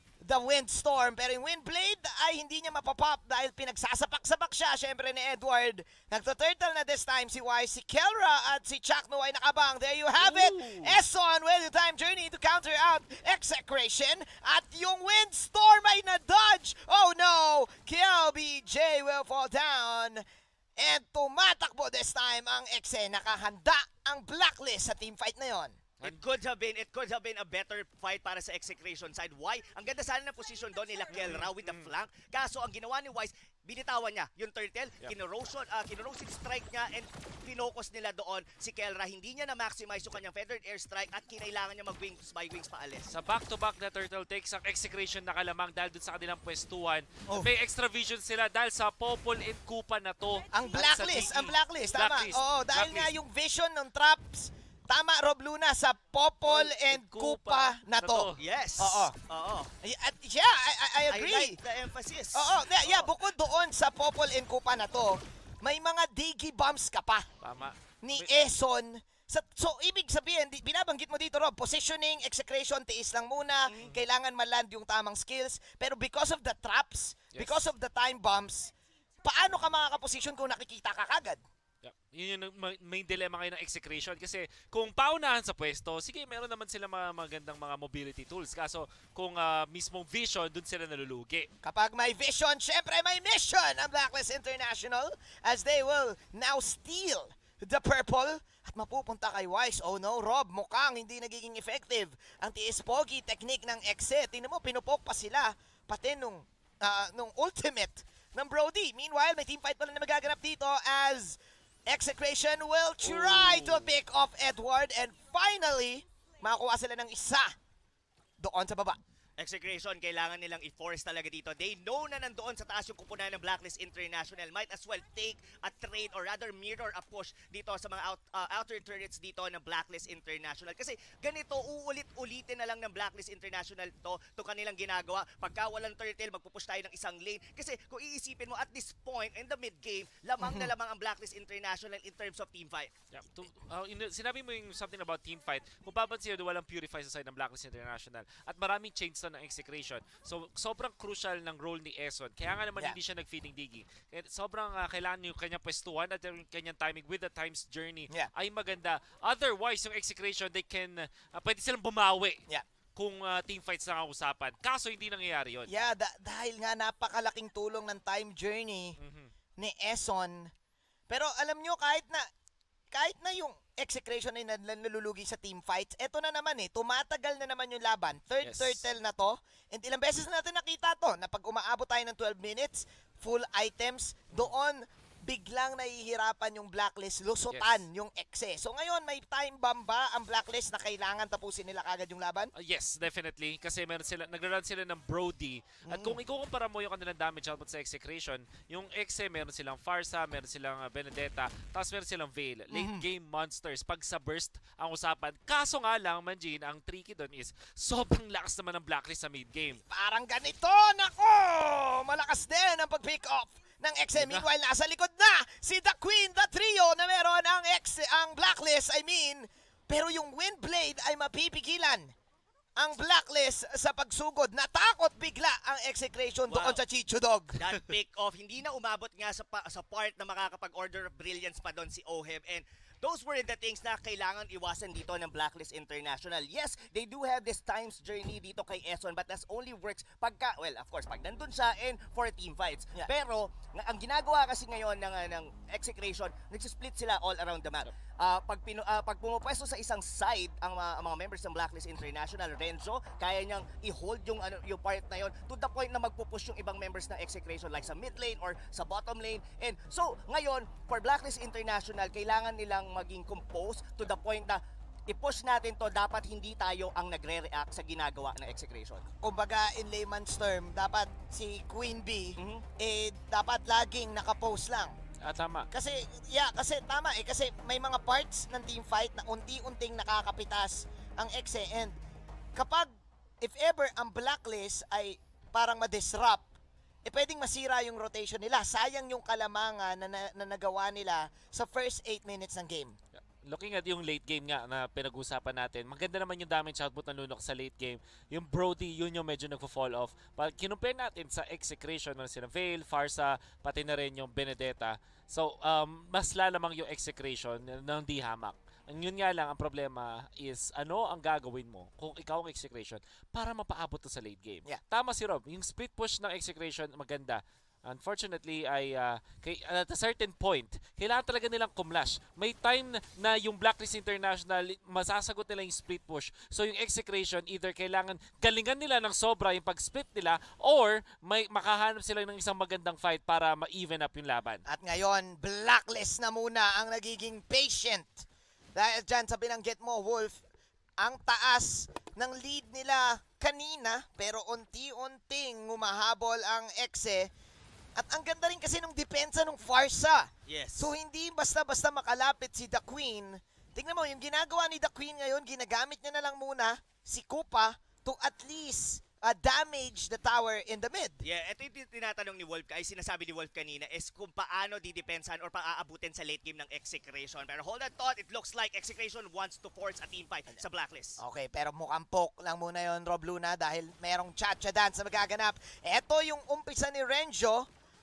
the windstorm. Pero yung windblade ay hindi niya mapapop dahil pinagsasapak-sapak siya. Syempre ni Edward. Nagto-turtle na this time si Y, si Kelra at si Chakno ay nakabang. There you have it. Ooh. Eson with the time journey to counter out execration. At yung windstorm ay na-dodge. Oh no! KLBJ will fall down. Ang Exe. Nakahanda ang blacklist sa team fight na yon. It could have been it could have been a better fight para sa execration side. Why? Ang ganda sana ng position doon nila Kelra with the flank. Kaso ang ginawa ni Wise, binitawan niya yung turtle, Yep. kinerosion, uh, kinerosion strike niya and pinocus nila doon si Kelra. Hindi niya na-maximize yung kanyang feathered airstrike at kinailangan niya mag-wings by wings paalis. Sa back-to-back na turtle takes, ang execration nakalamang dahil dun sa kanilang pwestuhan. Oh. May extra vision sila dahil sa Popol and Kupa na to. Ang blacklist, DE. ang blacklist, tama. Blacklist, Oo, dahil blacklist. nga yung vision ng traps, tama Rob Luna sa Popol and Kupa na to. Yes. Oo. Oo. At yeah, I, I, I I agree. like the emphasis. Oo, yeah, yeah, bukod doon sa Popol and Kupa na to, may mga digi bumps ka pa Tama. ni. Eson. Sa, so, ibig sabihin, di- binabanggit mo dito, Rob, positioning, execration, tiis lang muna, Mm-hmm. kailangan maland yung tamang skills. Pero because of the traps, Yes. because of the time bombs, paano ka makakaposition kung nakikita ka kagad? Yeah. Yun yung ma- main dilemma ngayon ng execration kasi kung paunahan sa pwesto, sige, meron naman sila mga magandang mga mobility tools. Kaso kung ah, mismong vision, dun sila nalulugi. Kapag may vision, syempre may mission ang Blacklist International as they will now steal the purple at mapupunta kay Wise. Oh no, Rob, mukhang hindi nagiging effective ang tiis pogi technique ng exit. Tingnan mo, pinupok pa sila pati nung, ah, nung ultimate ng Brody. Meanwhile, may team fight pa rin na magaganap dito as Execration will try to pick off Edward and finally, makakuha sila ng isa doon sa baba. Execration, kailangan nilang i-force talaga dito. They know na nandoon sa taas yung kupunan ng Blacklist International. Might as well take a trade or rather mirror a push dito sa mga out, uh, outer turrets dito ng Blacklist International. Kasi ganito, uulit-ulitin na lang ng Blacklist International to, to kanilang ginagawa. Pagka walang turtle, magpupush tayo ng isang lane. Kasi kung iisipin mo, at this point, in the mid-game, lamang na lamang ang Blacklist International in terms of team fight. Yeah, to, uh, in- sinabi mo yung something about team fight. Kung papansin nyo, walang purify sa side ng Blacklist International. At maraming change na ng execration. So, sobrang crucial ng role ni Eson. Kaya nga naman Yeah. hindi siya nag-feeding digging. Kaya sobrang uh, kailangan yung kanyang pwestuhan at yung kanyang timing with the time's journey Yeah. ay maganda. Otherwise, yung execration, they can, uh, pwede silang bumawi Yeah. kung uh, team fights na usapan. Kaso, hindi nangyayari yun. Yeah, da- dahil nga napakalaking tulong ng time journey Mhm. ni Eson. Pero alam nyo, kahit na kahit na yung execration ay nalulugi sa team fights, eto na naman eh, tumatagal na naman yung laban. Third Yes. turtle na to, and ilang beses na natin nakita to, na pag umaabot tayo ng 12 minutes, full items, doon biglang nahihirapan yung blacklist, lusutan Yes. yung exe. So ngayon, may time bomb ba ang blacklist na kailangan tapusin nila kagad yung laban? Uh, yes, definitely. Kasi meron sila, nagra-run sila ng Brody. At kung ikukumpara mo yung kanilang damage output sa execration, yung Exe, meron silang Farsa, meron silang uh, Benedetta, tapos meron silang Veil. Late game monsters. Pag sa burst ang usapan. Kaso nga lang, Manjin, ang tricky doon is sobrang lakas naman ng Blacklist sa mid-game. Parang ganito, nako! Malakas din ang pag-pick off ng XM. Meanwhile, nasa likod na si The Queen, The Trio na meron ang, X, ang Blacklist, I mean. Pero yung Windblade ay mapipigilan ang Blacklist sa pagsugod. Natakot bigla ang execration doon Wow. sa Chicho Dog. that pick off hindi na umabot nga sa pa- sa part na makakapag-order of brilliance pa doon si Oheb and those were the things na kailangan iwasan dito ng Blacklist International. Yes, they do have this times journey dito kay Eson but that only works pagka, well, of course, pag nandun siya and for team fights. Yeah. Pero, ang ginagawa kasi ngayon ng, uh, ng execration, nagsisplit sila all around the map. Ah, pag, pinu, ah, pag pumupwesto sa isang side ang, mga- ang mga members ng Blacklist International, Renzo, kaya niyang i-hold yung, ano, yung part na yon to the point na magpupush yung ibang members ng execration like sa mid lane or sa bottom lane. And so, ngayon, for Blacklist International, kailangan nilang maging composed to the point na i-push natin to, dapat hindi tayo ang nagre-react sa ginagawa ng execration. Kumbaga, in layman's term, dapat si Queen Bee, Mhm. eh, dapat laging nakapost lang. Ah, tama. Kasi, yeah, kasi tama eh. Kasi may mga parts ng team fight na unti-unting nakakapitas ang exe. And kapag, if ever, ang blacklist ay parang ma-disrupt, eh pwedeng masira yung rotation nila. Sayang yung kalamangan na, na, na nagawa nila sa first 8 minutes ng game. Looking at yung late game nga na pinag-usapan natin, maganda naman yung damage output ng Lunok sa late game. Yung Brody, yun yung medyo nagpo-fall off. Pag kinumpare natin sa execration, meron silang Veil, Farsa, pati na rin yung Benedetta. So, um, mas lalamang yung execration ng di hamak. Ang yun nga lang, ang problema is ano ang gagawin mo kung ikaw ang execration para mapaabot to sa late game. Yeah. Tama si Rob, yung split push ng execration maganda. unfortunately ay ah, kay, at a certain point, kailangan talaga nilang kumlash. May time na yung Blacklist International, masasagot nila yung split push. So yung execration, either kailangan galingan nila ng sobra yung pag-split nila or may makahanap sila ng isang magandang fight para ma-even up yung laban. At ngayon, blacklist na muna ang nagiging patient. Dahil dyan sa binanggit mo, Wolf, ang taas ng lead nila kanina pero unti-unting humahabol ang Exe. At ang ganda rin kasi ng depensa ng Farsa. Yes. So hindi basta-basta makalapit si The Queen. Tingnan mo, yung ginagawa ni The Queen ngayon, ginagamit niya na lang muna si Kupa to at least uh, damage the tower in the mid. Yeah, ito yung tin- tinatanong ni Wolf, ay sinasabi ni Wolf kanina, is kung paano didepensahan or paaabutin sa late game ng Execration. Pero hold that thought, it looks like Execration wants to force a team fight sa Blacklist. Okay, pero mukhang poke lang muna yon Rob Luna dahil merong cha-cha dance na magaganap. Ito yung umpisa ni Renjo